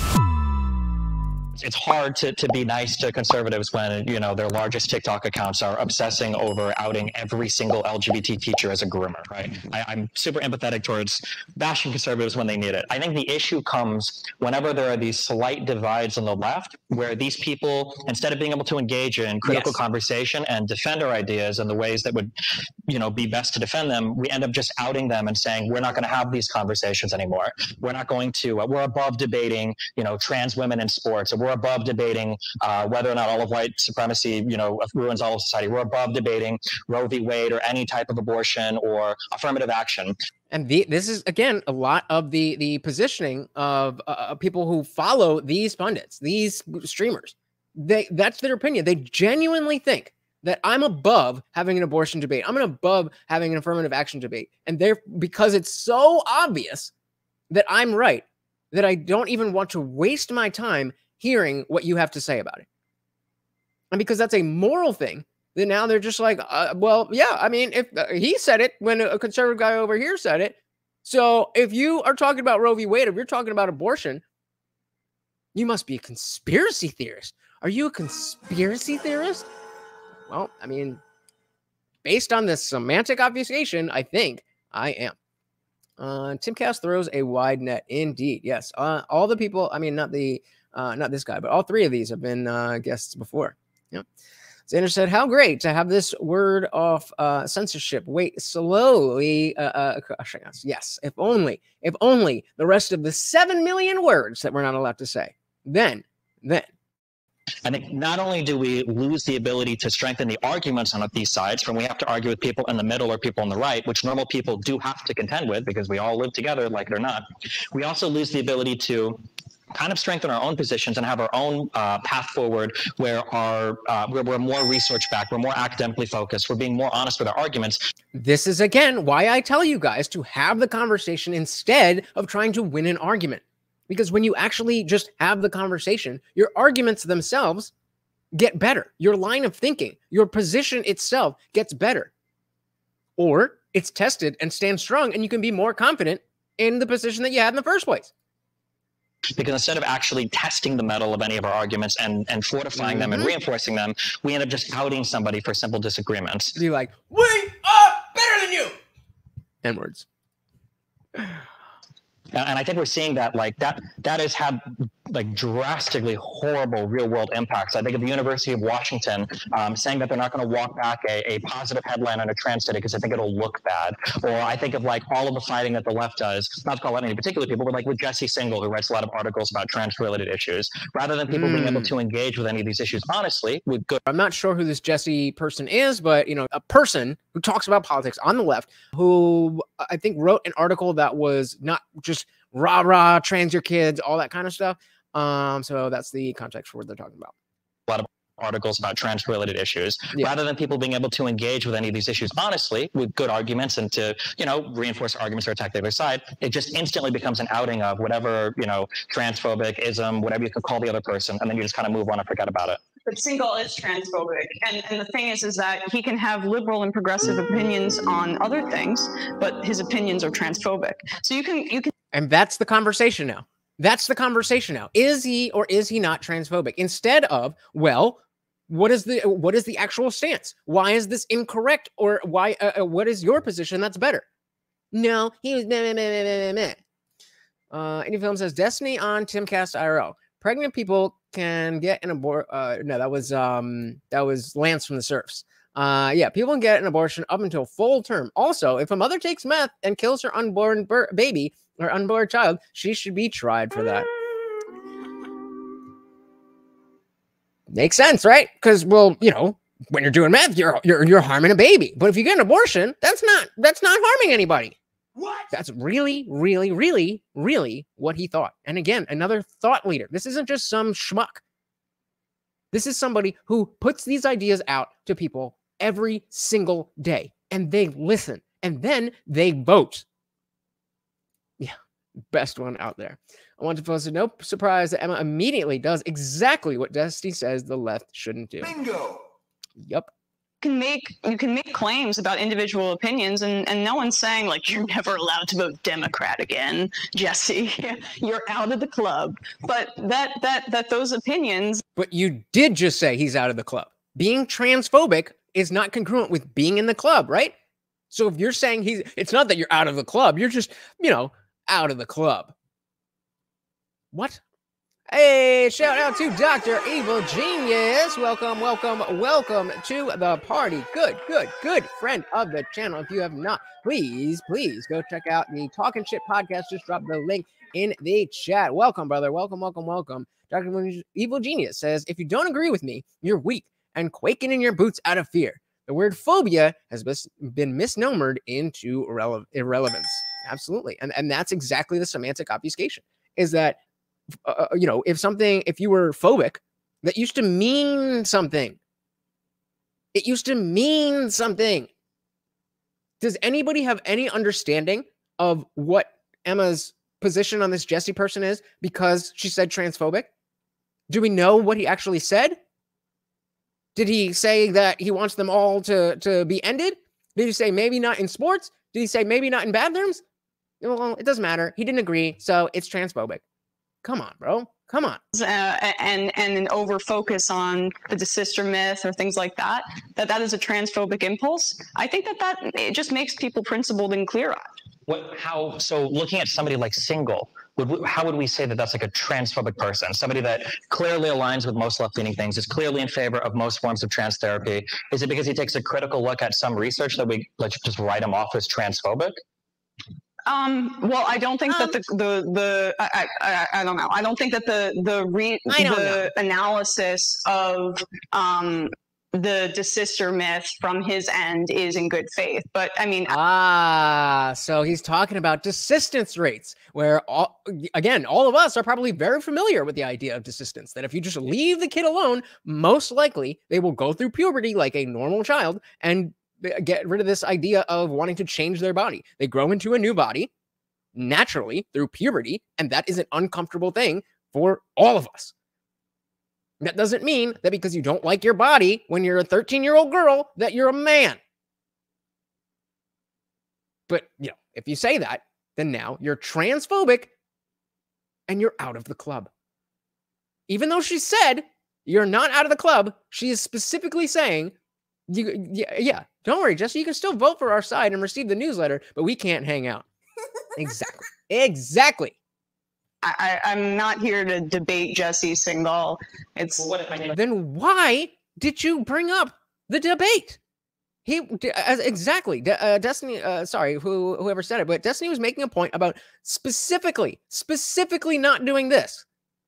It's hard to, to be nice to conservatives when you know their largest TikTok accounts are obsessing over outing every single LGBT teacher as a groomer, right? I, I'm super empathetic towards bashing conservatives when they need it. I think the issue comes whenever there are these slight divides on the left, where these people, instead of being able to engage in critical yes. conversation and defend our ideas in the ways that would, you know, be best to defend them, we end up just outing them and saying we're not going to have these conversations anymore. We're not going to. Uh, we're above debating, you know, trans women in sports, or we're above debating uh, whether or not all of white supremacy, you know, ruins all of society. We're above debating Roe v. Wade or any type of abortion or affirmative action. And the, this is again a lot of the the positioning of uh, people who follow these pundits, these streamers. They that's their opinion. They genuinely think that I'm above having an abortion debate. I'm above having an affirmative action debate. And they're because it's so obvious that I'm right that I don't even want to waste my time hearing what you have to say about it. And because that's a moral thing, then now they're just like, uh, well, yeah, I mean, if uh, he said it when a conservative guy over here said it. So if you are talking about Roe v. Wade, if you're talking about abortion, you must be a conspiracy theorist. Are you a conspiracy theorist? Well, I mean, based on the semantic obfuscation, I think I am. Uh, Timcast throws a wide net, indeed. Yes, uh, all the people. I mean, not the uh, not this guy, but all three of these have been uh, guests before. Yeah. Xander said, How great to have this word off uh, censorship. Wait, slowly uh, uh, crushing us. Yes, if only, if only the rest of the 7 million words that we're not allowed to say. Then, then. I think not only do we lose the ability to strengthen the arguments on these sides, when we have to argue with people in the middle or people on the right, which normal people do have to contend with because we all live together, like it or not, we also lose the ability to kind of strengthen our own positions and have our own uh, path forward where our uh, where we're more research backed, we're more academically focused, we're being more honest with our arguments. This is again why I tell you guys to have the conversation instead of trying to win an argument. Because when you actually just have the conversation, your arguments themselves get better. Your line of thinking, your position itself gets better. Or it's tested and stands strong, and you can be more confident in the position that you had in the first place because instead of actually testing the metal of any of our arguments and, and fortifying mm-hmm. them and mm-hmm. reinforcing them, we end up just outing somebody for simple disagreements. Be like, we are better than you. N words and I think we're seeing that like that that has had like drastically horrible real world impacts. I think of the University of Washington um, saying that they're not going to walk back a, a, positive headline on a trans study because I think it'll look bad. Or I think of like all of the fighting that the left does, not to call out any particular people, but like with Jesse Singal, who writes a lot of articles about trans related issues, rather than people mm. being able hmm. to engage with any of these issues honestly with good. I'm not sure who this Jesse person is, but you know, a person who talks about politics on the left who I think wrote an article that was not just rah rah, trans your kids, all that kind of stuff. Um, so that's the context for what they're talking about. A lot of articles about trans related issues yeah. rather than people being able to engage with any of these issues honestly with good arguments and to you know reinforce arguments or attack the other side it just instantly becomes an outing of whatever you know transphobic ism whatever you could call the other person and then you just kind of move on and forget about it but Singal is transphobic. And, and the thing is, is that he can have liberal and progressive opinions on other things, but his opinions are transphobic. So you can, you can. And that's the conversation now. That's the conversation now. Is he or is he not transphobic? Instead of, well, what is the what is the actual stance? Why is this incorrect? Or why? Uh, uh what is your position that's better? No, he was. Meh, meh, meh, meh, meh. Uh, any film says Destiny on Timcast IRL. Pregnant people can get an abortion. Uh, no, that was um that was Lance from the Serfs. Uh, yeah, people can get an abortion up until full term. Also, if a mother takes meth and kills her unborn baby or unborn child, she should be tried for that. Makes sense, right? Because, well, you know, when you're doing meth, you're you're you're harming a baby. But if you get an abortion, that's not that's not harming anybody. What? That's really, really, really, really what he thought. And again, another thought leader. This isn't just some schmuck. This is somebody who puts these ideas out to people every single day and they listen and then they vote. Yeah. Best one out there. I want to post no surprise that Emma immediately does exactly what Destiny says the left shouldn't do. Bingo. Yep. can make you can make claims about individual opinions and and no one's saying like you're never allowed to vote democrat again jesse you're out of the club but that that that those opinions But you did just say he's out of the club. Being transphobic is not congruent with being in the club, right? So if you're saying he's, it's not that you're out of the club, you're just, you know, out of the club. What? Hey, shout out to Dr. Evil Genius. Welcome, welcome, welcome to the party. Good, good, good friend of the channel. If you have not, please, please go check out the Talking Shit podcast. Just drop the link in the chat. Welcome, brother. Welcome, welcome, welcome. Dr. Evil Genius says, if you don't agree with me, you're weak and quaking in your boots out of fear. The word phobia has mis- been misnomered into irrele- irrelevance. Absolutely. And, and that's exactly the semantic obfuscation is that, uh, you know, if something, if you were phobic, that used to mean something. It used to mean something. Does anybody have any understanding of what Emma's position on this Jesse person is because she said transphobic? Do we know what he actually said? Did he say that he wants them all to, to be ended? Did he say maybe not in sports? Did he say maybe not in bathrooms? Well, it doesn't matter. He didn't agree, so it's transphobic. Come on, bro. Come on. uh, and and an over focus on desister myth or things like that that that is a transphobic impulse i think that that it just makes people principled and clear-eyed What? How? So looking at somebody like Singal, would we, how would we say that that's like a transphobic person? Somebody that clearly aligns with most left-leaning things, is clearly in favor of most forms of trans therapy. Is it because he takes a critical look at some research that we let's just write him off as transphobic? Um, well, I don't think that the the the I, I I don't know. I don't think that the the re I don't the analysis of um the desister myth from his end is in good faith. But I mean, Ah, so he's talking about desistance rates, where all again, all of us are probably very familiar with the idea of desistance. That if you just leave the kid alone, most likely they will go through puberty like a normal child and uh, get rid of this idea of wanting to change their body. They grow into a new body naturally through puberty, and that is an uncomfortable thing for all of us. That doesn't mean that because you don't like your body when you're a 13 year old girl, that you're a man. But, you know, if you say that, then now you're transphobic and you're out of the club. Even though she said you're not out of the club, she is specifically saying, you, yeah, yeah, don't worry, Jesse, you can still vote for our side and receive the newsletter, but we can't hang out. exactly. Exactly. I, I I'm not here to debate Jesse Singal. It's What I mean, Then why did you bring up the debate? He d- as exactly De- uh, Destiny. Uh, sorry, who whoever said it, but Destiny was making a point about specifically, specifically not doing this.